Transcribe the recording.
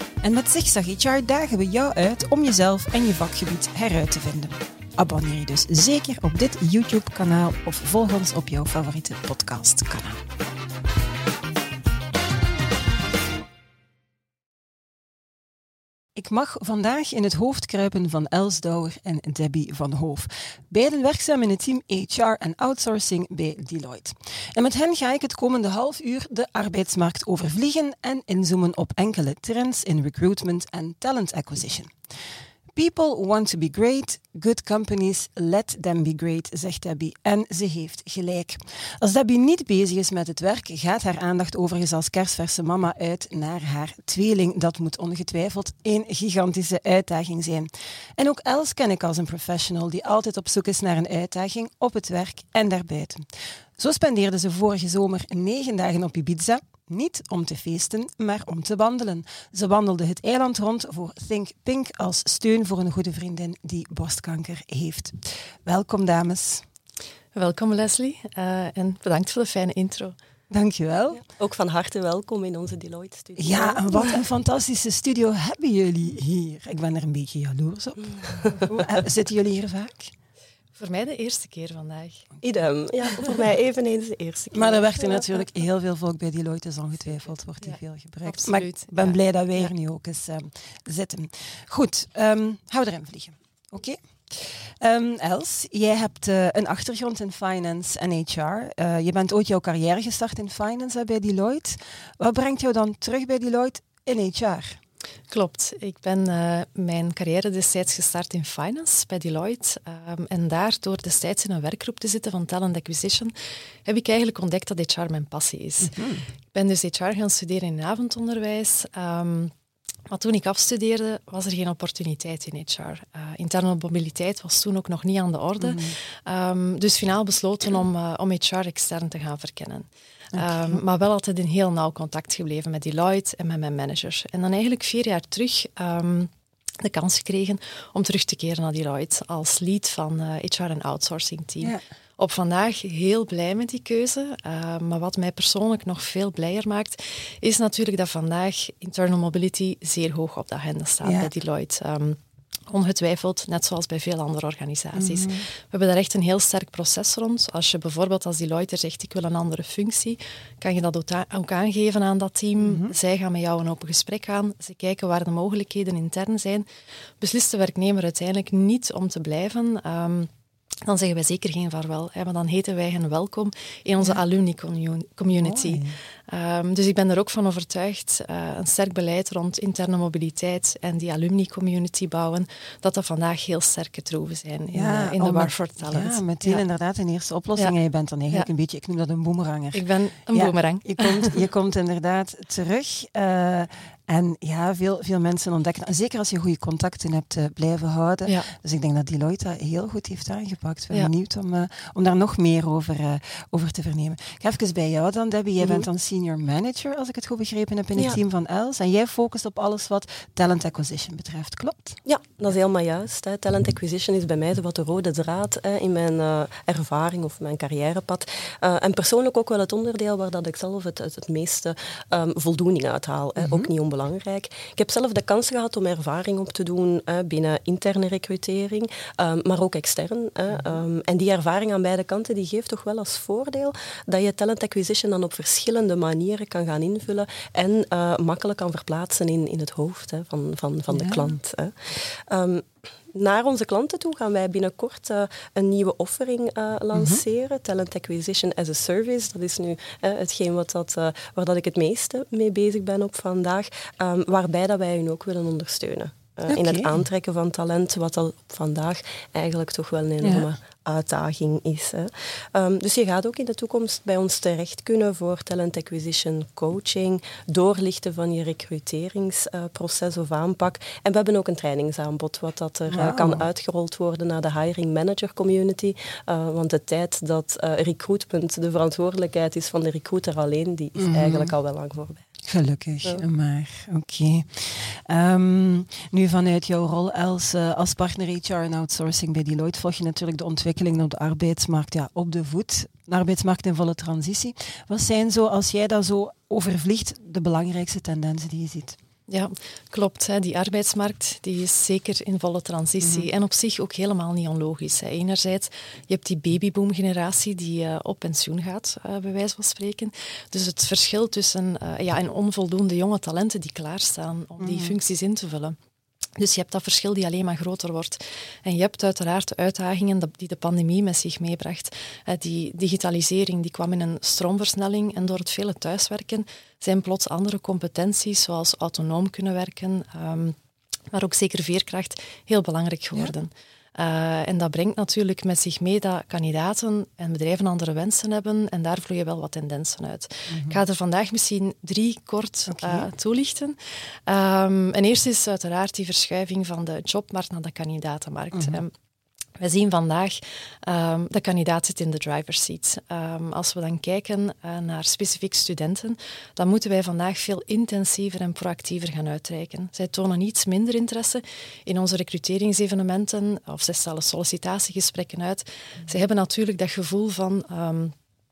En met Zigzag HR dagen we jou uit om jezelf en je vakgebied heruit te vinden. Abonneer je dus zeker op dit YouTube-kanaal of volg ons op jouw favoriete podcastkanaal. Ik mag vandaag in het hoofd kruipen van Els Douwer en Debbie van Hoof. Beiden werkzaam in het team HR en outsourcing bij Deloitte. En met hen ga ik het komende half uur de arbeidsmarkt overvliegen en inzoomen op enkele trends in recruitment en talent acquisition. People want to be great, good companies let them be great, zegt Debbie. En ze heeft gelijk. Als Debbie niet bezig is met het werk, gaat haar aandacht overigens als kerstverse mama uit naar haar tweeling. Dat moet ongetwijfeld een gigantische uitdaging zijn. En ook Els ken ik als een professional die altijd op zoek is naar een uitdaging op het werk en daarbuiten. Zo spendeerde ze vorige zomer negen dagen op Ibiza, niet om te feesten, maar om te wandelen. Ze wandelde het eiland rond voor Think Pink als steun voor een goede vriendin die borstkanker heeft. Welkom, dames. Welkom, Leslie. Uh, en bedankt voor de fijne intro. Dankjewel. Ja, ook van harte welkom in onze Deloitte-studio. Ja, en wat een fantastische studio hebben jullie hier. Ik ben er een beetje jaloers op. Eh, zitten jullie hier vaak? Voor mij de eerste keer vandaag. Idem. Ja, voor mij eveneens de eerste keer. Maar er werkt er natuurlijk heel veel volk bij Deloitte, dus ongetwijfeld wordt die veel gebruikt. Absoluut. Maar ik ben blij dat wij hier nu ook eens um, zitten. Goed, um, hou erin vliegen. Oké? Okay? Um, Els, jij hebt uh, een achtergrond in finance en HR. Uh, eh, je bent ooit jouw carrière gestart in finance bij Deloitte. Wat brengt jou dan terug bij Deloitte in HR? Klopt. Ik ben uh, mijn carrière destijds gestart in finance bij Deloitte. Um, en daar, door destijds in een werkgroep te zitten van talent acquisition, heb ik eigenlijk ontdekt dat HR mijn passie is. Mm -hmm. Ik ben dus HR gaan studeren in avondonderwijs. Um, maar toen ik afstudeerde, was er geen opportuniteit in HR. Uh, eh, interne mobiliteit was toen ook nog niet aan de orde. Mm -hmm. um, dus finaal besloten om, uh, om HR extern te gaan verkennen. Um, maar wel altijd in heel nauw contact gebleven met Deloitte en met mijn manager. En dan eigenlijk vier jaar terug um, de kans gekregen om terug te keren naar Deloitte als lead van uh, HR en outsourcing team. Ja. Op vandaag heel blij met die keuze. Uh, maar wat mij persoonlijk nog veel blijer maakt, is natuurlijk dat vandaag internal mobility zeer hoog op de agenda staat ja. bij Deloitte. Um, Ongetwijfeld, net zoals bij veel andere organisaties. Mhm. We hebben daar echt een heel sterk proces rond. Als je bijvoorbeeld als Deloitte zegt, ik wil een andere functie, kan je dat ook aangeven aan dat team. Mhm. Zij gaan met jou een open gesprek aan. Ze kijken waar de mogelijkheden intern zijn. Beslist de werknemer uiteindelijk niet om te blijven... Um, dan zeggen wij zeker geen vaarwel. Hè, maar dan heten wij hen welkom in onze ja. alumni community. Um, dus ik ben er ook van overtuigd, uh, een sterk beleid rond interne mobiliteit en die alumni community bouwen, dat dat vandaag heel sterke troeven zijn in, ja, uh, in de War for Talent. Ja, meteen ja. inderdaad een eerste oplossing. En je bent dan eigenlijk een beetje, ik noem dat een boemeranger. Ik ben een boemerang. Je komt, je komt inderdaad terug. Uh, en ja, veel, veel mensen ontdekken, en zeker als je goede contacten hebt, uh, blijven houden. Ja. Dus ik denk dat Deloitte dat heel goed heeft aangepakt. Ik ben benieuwd om, uh, om daar nog meer over, uh, over te vernemen. Ik ga even bij jou dan, Debbie. Jij mm -hmm. bent dan senior manager, als ik het goed begrepen heb, in het ja. team van Els. En jij focust op alles wat talent acquisition betreft, klopt? Ja, dat is helemaal juist. Hè. Talent acquisition is bij mij zo wat de rode draad hè, in mijn ervaring of mijn carrièrepad. en persoonlijk ook wel het onderdeel waar dat ik zelf het, het, het meeste um, voldoening uithaal. Mm -hmm. Ook niet onbelangrijk belangrijk. Ik heb zelf de kans gehad om ervaring op te doen uh, binnen interne recrutering, um, maar ook extern. Um, en die ervaring aan beide kanten die geeft toch wel als voordeel dat je talent acquisition dan op verschillende manieren kan gaan invullen en uh, makkelijk kan verplaatsen in, in het hoofd hè, van, van, van ja. de klant. Hè. Um, naar onze klanten toe gaan wij binnenkort uh, een nieuwe offering uh, lanceren. Mm -hmm. Talent Acquisition as a Service. Dat is nu uh, hetgeen wat dat, waar dat ik het meeste mee bezig ben op vandaag. Um, waarbij dat wij hun ook willen ondersteunen. Okay. In het aantrekken van talent, wat al vandaag eigenlijk toch wel een enorme ja uitdaging is. Hè. Um, dus je gaat ook in de toekomst bij ons terecht kunnen voor talent acquisition coaching, doorlichten van je recruteringsproces uh, of aanpak. En we hebben ook een trainingsaanbod wat dat er wow. uh, kan uitgerold worden naar de hiring manager community. Uh, want de tijd dat recruitment de verantwoordelijkheid is van de recruiter alleen, die is mm -hmm. eigenlijk al wel lang voorbij. Gelukkig, maar oké. Ehm, nu vanuit jouw rol als, uh, als partner HR en outsourcing bij Deloitte volg je natuurlijk de ontwikkelingen op de arbeidsmarkt ja, op de voet. De arbeidsmarkt in volle transitie. Wat zijn zo, als jij dat zo overvliegt, de belangrijkste tendensen die je ziet? Ja, klopt. Hè. Die arbeidsmarkt die is zeker in volle transitie. Mhm. En op zich ook helemaal niet onlogisch. Hè. Enerzijds, je hebt die babyboom-generatie die uh, op pensioen gaat, uh, bij wijze van spreken. Dus het verschil tussen uh, ja, en onvoldoende jonge talenten die klaarstaan om die mhm. functies in te vullen. Dus je hebt dat verschil die alleen maar groter wordt. En je hebt uiteraard de uitdagingen die de pandemie met zich meebracht. Die digitalisering die kwam in een stroomversnelling en door het vele thuiswerken zijn plots andere competenties, zoals autonoom kunnen werken, um, maar ook zeker veerkracht, heel belangrijk geworden. Uh, en dat brengt natuurlijk met zich mee dat kandidaten en bedrijven andere wensen hebben en daar vloeien wel wat tendensen uit. Ik ga er vandaag misschien drie kort okay. uh, toelichten. Um, en eerst is uiteraard die verschuiving van de jobmarkt naar de kandidatenmarkt. Mm -hmm. We zien vandaag um, de kandidaat zit in de driver's seat. Um, als we dan kijken uh, naar specifiek studenten, dan moeten wij vandaag veel intensiever en proactiever gaan uitreiken. Zij tonen iets minder interesse in onze recruteringsevenementen of zij stellen sollicitatiegesprekken uit. Ze hebben natuurlijk dat gevoel van um,